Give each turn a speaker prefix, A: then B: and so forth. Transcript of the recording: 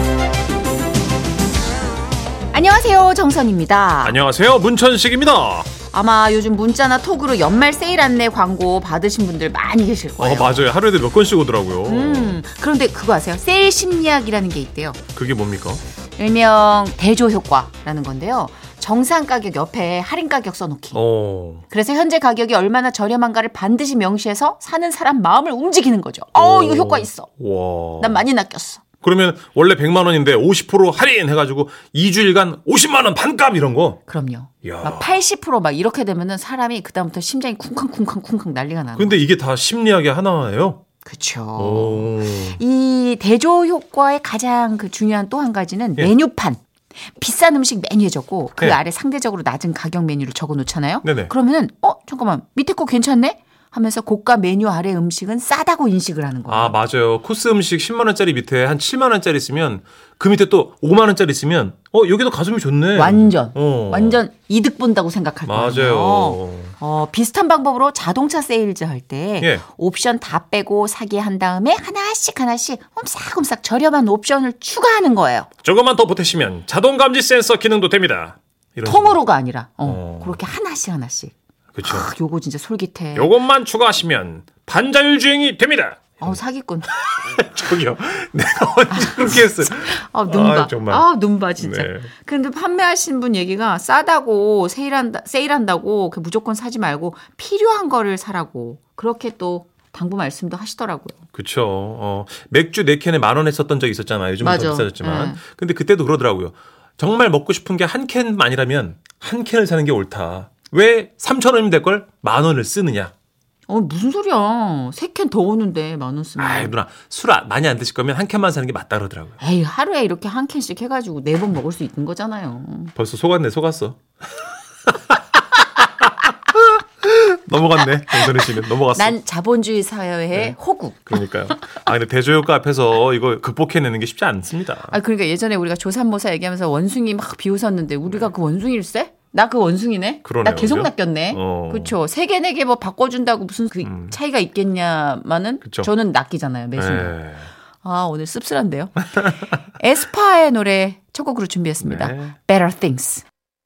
A: 안녕하세요 정선입니다.
B: 안녕하세요 문천식입니다 어,
A: 아마 요즘 문자나 톡으로 연말 세일 안내 광고 받으신 분들 많이 계실
B: 어
A: 거예요.
B: 맞아요 하루에도 몇 건씩 오더라고요
A: 음 그런데 그거 아세요? 세일 심리학이라는 게 있대요.
B: 그게 뭡니까
A: 일명 대조 효과라는 건데요. 정상 가격 옆에 할인 가격 써놓기.
B: 어
A: 그래서 현재 가격이 얼마나 저렴한가를 반드시 명시해서 사는 사람 마음을 움직이는 거죠. 어 이거 효과 있어.
B: 와.
A: 난 많이 낚였어.
B: 그러면 원래 100만 원인데 50% 할인 해가지고 2주일간 50만 원 반값 이런 거
A: 그럼요.
B: 야.
A: 막 80%막 이렇게 되면은 사람이 그다음부터 심장이 쿵쾅쿵쾅쿵쾅 난리가 나는.
B: 근데 이게 다 심리학의 하나예요
A: 그렇죠.
B: 오.
A: 이 대조 효과의 가장 그 중요한 또 한 가지는
B: 예.
A: 메뉴판. 비싼 음식 메뉴에 적고 그
B: 네.
A: 아래 상대적으로 낮은 가격 메뉴를 적어 놓잖아요.
B: 네네.
A: 그러면은 어 잠깐만 밑에 거 괜찮네 하면서 고가 메뉴 아래 음식은 싸다고 인식을 하는 거예요.
B: 아 맞아요 코스 음식 10만 원짜리 밑에 한 7만 원짜리 있으면 그 밑에 또 5만 원짜리 있으면 어 여기도 가성비 좋네
A: 완전
B: 어.
A: 완전 이득 본다고 생각할 거예요.
B: 맞아요
A: 어, 비슷한 방법으로 자동차 세일즈 할 때
B: 예.
A: 옵션 다 빼고 사게 한 다음에 하나씩 하나씩 옴싹옴싹 저렴한 옵션을 추가하는 거예요.
B: 조금만 더 보태시면 자동 감지 센서 기능도 됩니다. 이런
A: 통으로가 아니라
B: 어.
A: 어, 그렇게 하나씩 하나씩.
B: 그렇죠.
A: 아, 요거 진짜 솔깃해.
B: 요것만 추가하시면 반자율 주행이 됩니다.
A: 어 사기꾼.
B: 저기요. 내가 언제 그렇게 했어요?
A: 아 눈봐.
B: 아, 정말.
A: 아 눈봐 진짜.
B: 네.
A: 근데 판매하신 분 얘기가 싸다고 세일한다 세일한다고 그 무조건 사지 말고 필요한 거를 사라고 그렇게 또 당부 말씀도 하시더라고요.
B: 그쵸. 어, 맥주 4캔에 만 원에 썼던 적이 있었잖아요. 요즘은
A: 맞아.
B: 더 비싸졌지만.
A: 네.
B: 근데 그때도 그러더라고요. 정말 먹고 싶은 게 한 캔만 아니라면 한 캔을 사는 게 옳다. 왜 3천 원이면 될 걸 만 원을 쓰느냐.
A: 어 무슨 소리야? 세 캔 더 오는데 만 원 쓰면.
B: 아이 누나 술 아- 많이 안 드실 거면 한 캔만 사는 게 맞다 그러더라고요.
A: 에이 하루에 이렇게 한 캔씩 해가지고 네 번 먹을 수 있는 거잖아요.
B: 벌써 속았네 속았어. 넘어갔네 정선희 씨는 넘어갔어.
A: 난 자본주의 사회의
B: 네.
A: 호구.
B: 그러니까요. 아 근데 대조효과 앞에서 이거 극복해내는 게 쉽지 않습니다.
A: 아 그러니까 예전에 우리가 조산모사 얘기하면서 원숭이 막 비웃었는데 우리가 그 원숭이일세? 나 그 원숭이네?
B: 네. 그러네요,
A: 나 계속
B: 그죠?
A: 낚였네.
B: 어. 음.
A: 그렇죠. 세 개 네 개 뭐 바꿔준다고 무슨 그 차이가 있겠냐마는
B: 그쵸.
A: 저는 낚이잖아요 매 순간.
B: 네.
A: 아 오늘 씁쓸한데요. 에스파의 노래 첫 곡으로 준비했습니다.
B: 네.
A: Better Things.